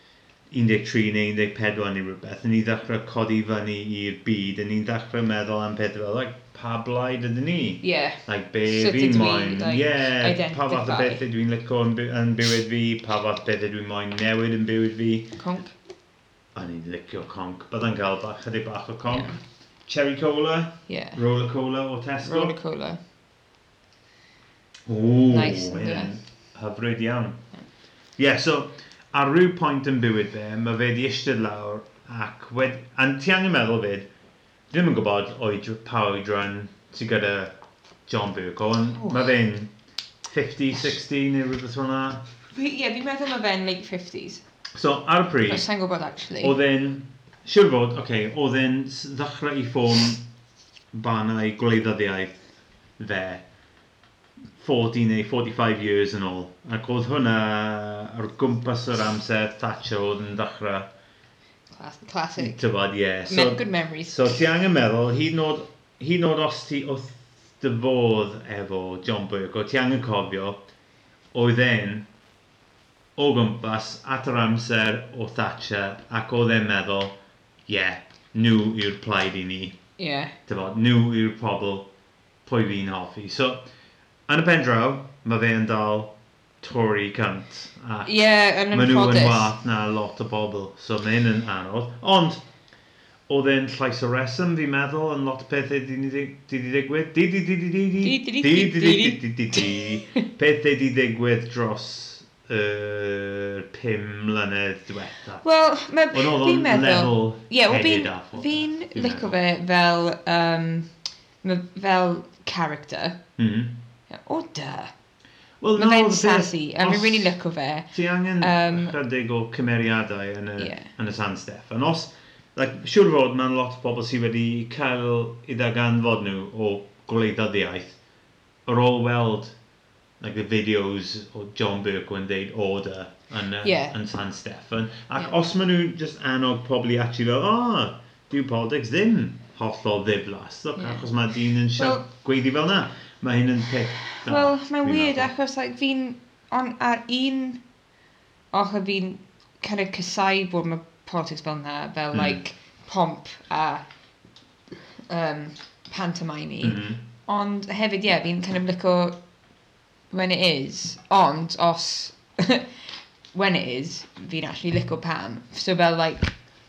13 neu 14 neu rhywbeth, yn i ddechrau codi fyny i'r byd, yn i'n ddechrau meddwl am pethau fel, like, pa blaid ydyn ni? Ie. Like, be Sut fi'n ydw i, moyn, like, ie, pa fath o identify? bethau dwi'n licio yn, by- yn bywyd fi, pa fath bethau dwi'n moyn newid yn bywyd fi. Conc. O'n i'n licio conc. Byddai'n cael bach, chydig bach o conc. Cherry cola, Ie. roller cola o Tesco. Roller cola. Ooh, Nice, hyn yndyfe? yn hyfryd iawn. Ie, yeah, so ar ryw pwynt yn bywyd fe, mae fe di eistedd lawr ac wed... A'n ti angen meddwl fyd, ddim yn gwybod oed pa oedran sy gyda John Burko, ond Oh. mae fe'n 50, 60 neu rhywbeth fel 'na. Fi- Ie, fi'n meddwl mae fe'n late 50s. So ar y pryd, Os sa'n gwybod, actually. Oedd e'n, siwr fod, oce, okay, oedd e'n s- ddechrau i ffôn banau gwleidyddiaeth fe 40 neu 45 years yn ôl. Ac oedd hwnna ar gwmpas yr amser Thatcher oedd yn ddechrau. Class- Classic. Tybod, ie. Yeah. e- Mm. Me- So, Good memories. so ti angen meddwl, hyd yn oed, hyd yn oed os ti wrth dy fodd efo John Burke, o ti angen cofio, oedd e'n o gwmpas at yr amser o Thatcher ac oedd e'n meddwl, ie, yeah, nhw yw'r plaid i ni, Ie. dyfod, nhw yw'r pobl pwy fi'n hoffi. So, yn y pen draw, mae fe yn dal Tory cunt. Ac Ie, yn Maen nhw yn anffodus. wath na lot o bobl, so mae hyn yn anodd. Ond, oedd e'n llais o reswm, fi'n meddwl, yn lot o pethau di di di digwydd. Di di di di di di Di- di di- di- di di di di di Pethau di digwydd dros yr pum mlynedd diwetha. Wel, mae Ond oedd fi'n o'n meddwl... level Ie, wel headed fi'n off o- fi'n fi'n licio meddwl. fe fel um, Mae fel character. Mm. O da. Wel, Mae fe'n the thing- sassy. A os fi'n really lyco fe. Ti angen um, Yym, rhedeg o cymeriadau yn y, Ie. yn y San Steffan. Os, like, siwr o fod mae'n lot o bobl sydd wedi cael i ddarganfod nhw o gwleidyddiaeth ar ôl weld like, the videos o John Burke yn deud order yn, uh, Ie. yn San Steffan. Ac Ie. os maen nhw just annog pobl i actually fel, ah, dyw Poldex ddim hollol ddiflas. Look, Ie. achos mae dyn yn well, Wel- gweiddi fel na. Mae hyn yn peth. da, Wel, mae'n dwi'n weird meddwl. achos like, fi'n... On, ar un ochr fi'n kind of casau bod mae politics fel na, fel Mm. like pomp a um, pantomime. Mhm. Ond hefyd, ie, yeah, fi'n kind of lyco when it is. Ond os when it is, fi'n actually lyco pam. So fel, like,